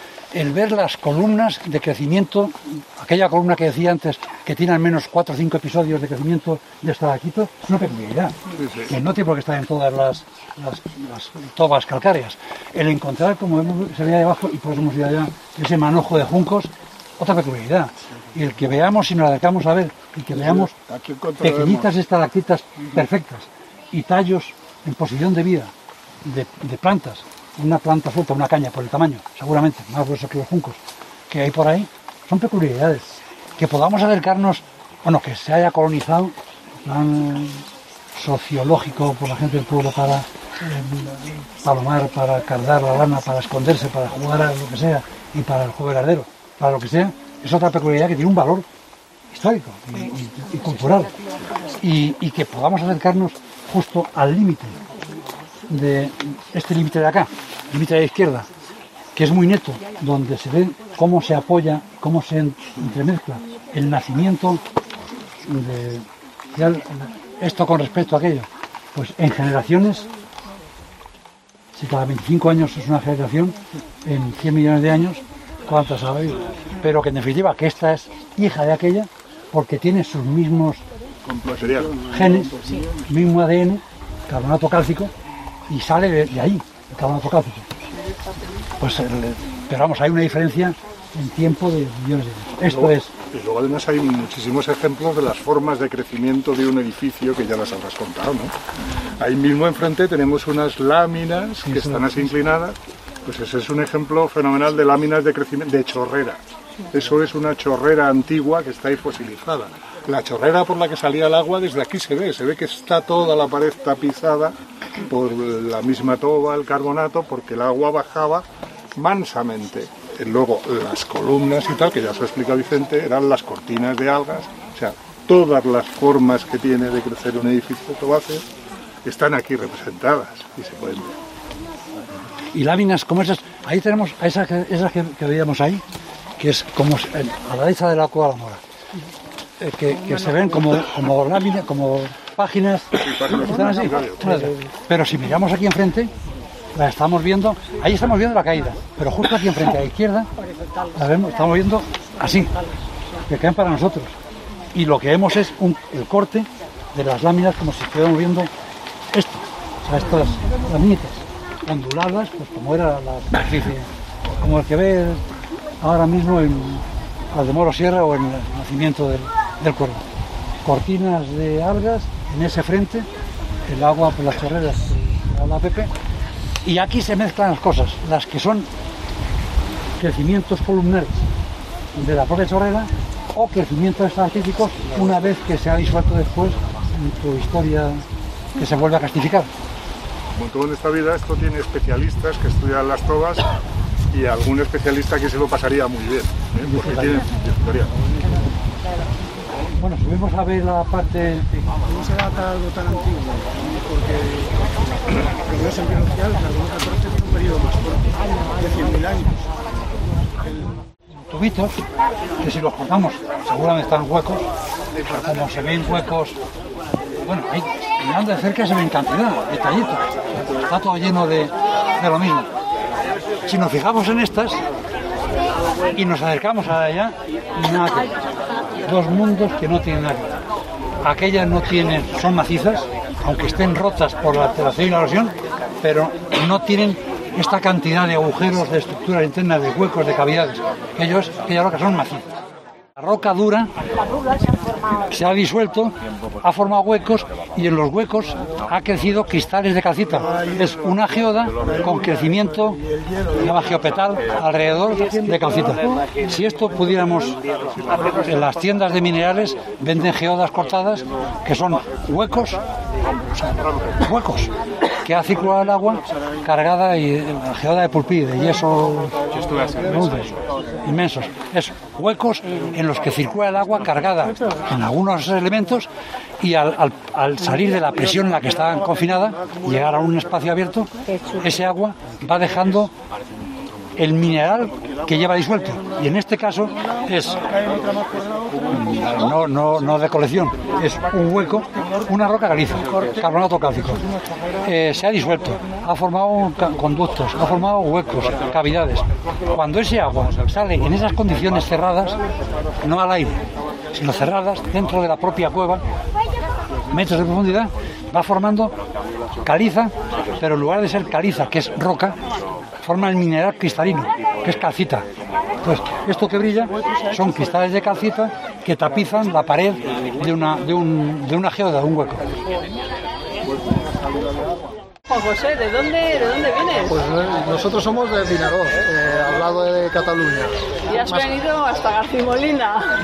El ver las columnas de crecimiento, aquella columna que decía antes que tiene al menos cuatro o cinco episodios de crecimiento de estalaquito, es una peculiaridad, que no tiene por qué estar en todas las, las, las tobas calcáreas. El encontrar, como vemos, se ve ahí abajo, y por eso hemos ido allá, ese manojo de juncos, otra peculiaridad. Y el que veamos, si nos acercamos a ver, y que veamos encontraremos pequeñitas estalactitas perfectas y tallos en posición de vida de, de plantas, una planta suelta, una caña por el tamaño, seguramente, más grueso que los juncos, que hay por ahí, son peculiaridades. Que podamos acercarnos, bueno, que se haya colonizado, plan sociológico por la gente del pueblo para eh, palomar, para cardar la lana, para esconderse, para jugar a lo que sea, y para el juego del ardero, para lo que sea, es otra peculiaridad que tiene un valor histórico y, cultural. Y que podamos acercarnos justo al límite de este límite de acá, límite de la izquierda, que es muy neto, donde se ve cómo se apoya, cómo se en- entremezcla el nacimiento de esto con respecto a aquello. Pues en generaciones, si cada 25 años es una generación, en 100 millones de años, ¿cuántas ha habido? Pero que en definitiva que esta es hija de aquella porque tiene sus mismos genes, mismo ADN, carbonato cálcico, y sale de, de ahí, el carbonato cálcico. Pues, el- pero vamos, hay una diferencia en tiempo de millones de años. Esto Luego- es, Y luego además hay muchísimos ejemplos de las formas de crecimiento de un edificio que ya las habrás contado, ¿no? Ahí mismo enfrente tenemos unas láminas que están así inclinadas. Pues ese es un ejemplo fenomenal de láminas de crecimiento, de chorrera. Eso es una chorrera antigua que está ahí fosilizada. La chorrera por la que salía el agua desde aquí se ve, se ve que está toda la pared tapizada por la misma toba, el carbonato, porque el agua bajaba mansamente. Luego las columnas y tal, que ya se explica Vicente, eran las cortinas de algas. O sea, todas las formas que tiene de crecer un edificio tobáceo están aquí representadas y se pueden ver. y láminas como esas, ahí tenemos esas, que, esas que, veíamos ahí, que es como se- a la derecha de la Cueva la Mora, eh, que, que se ven como, como láminas, como páginas, están así. pero si miramos aquí enfrente, la estamos viendo, ahí estamos viendo la caída, pero justo aquí enfrente a la izquierda, la vemos, estamos viendo así, que caen para nosotros. Y lo que vemos es un- el corte de las láminas como si estuviéramos viendo esto, o sea, estas laminitas onduladas, pues como era la superficie, como el que ve ahora mismo en Valdemoro Sierra o en el nacimiento del, del cuervo. Cortinas de algas en ese frente, el agua por las chorreras de la Pepe, y aquí se mezclan las cosas, las que son crecimientos columnares de la propia chorrera o crecimientos estratíficos una vez que se ha disuelto después en su historia que se vuelve a castificar. Como todo en esta vida, esto tiene especialistas que estudian las tobas y algún especialista que se lo pasaría muy bien, ¿eh? porque tiene disfrutaría. Bueno, subimos a ver la parte ¿Cómo se data algo tan antiguo? Porque lo que es el el carbono 14 tiene un periodo más corto, de 100.000 años. tubitos, que si los cortamos seguramente están huecos, pero como se ven huecos, bueno, ahí mirando de cerca se ven cantidad, detallitos, está todo lleno de, de lo mismo. Si nos fijamos en estas y nos acercamos a allá, nada que. Dos mundos que no tienen nada. Aquellas no tienen, son macizas, aunque estén rotas por la alteración y la erosión, pero no tienen esta cantidad de agujeros, de estructuras internas, de huecos, de cavidades. Ellos, aquellas rocas son macizas. La roca dura se ha disuelto, ha formado huecos y en los huecos ha crecido cristales de calcita. Es una geoda con crecimiento, llama geopetal, alrededor de calcita. Si esto pudiéramos, en las tiendas de minerales venden geodas cortadas que son huecos, o sea, huecos que ha circulado el agua cargada y geoda de pulpí, de yeso inmensos. Huecos en los que circula el agua cargada en algunos elementos y al, al- al salir de la presión en la que estaban confinada, llegar a un espacio abierto, ese agua va dejando el mineral que lleva disuelto. Y en este caso es no, no, no de colección, es un hueco, una roca caliza, carbonato cálcico. Eh, se ha disuelto, ha formado conductos, ha formado huecos, cavidades. Cuando ese agua sale en esas condiciones cerradas, no al aire, sino cerradas dentro de la propia cueva, metros de profundidad, va formando caliza, pero en lugar de ser caliza, que es roca, forma el mineral cristalino, que es calcita. Pues esto que brilla son cristales de calcita que tapizan la pared de una, de un, de una geoda, de un hueco. Juan José, ¿de dónde, de dónde vienes? Pues eh, nosotros somos de Vinaròs, eh, al lado de Cataluña. y has más- venido hasta Garcimolina.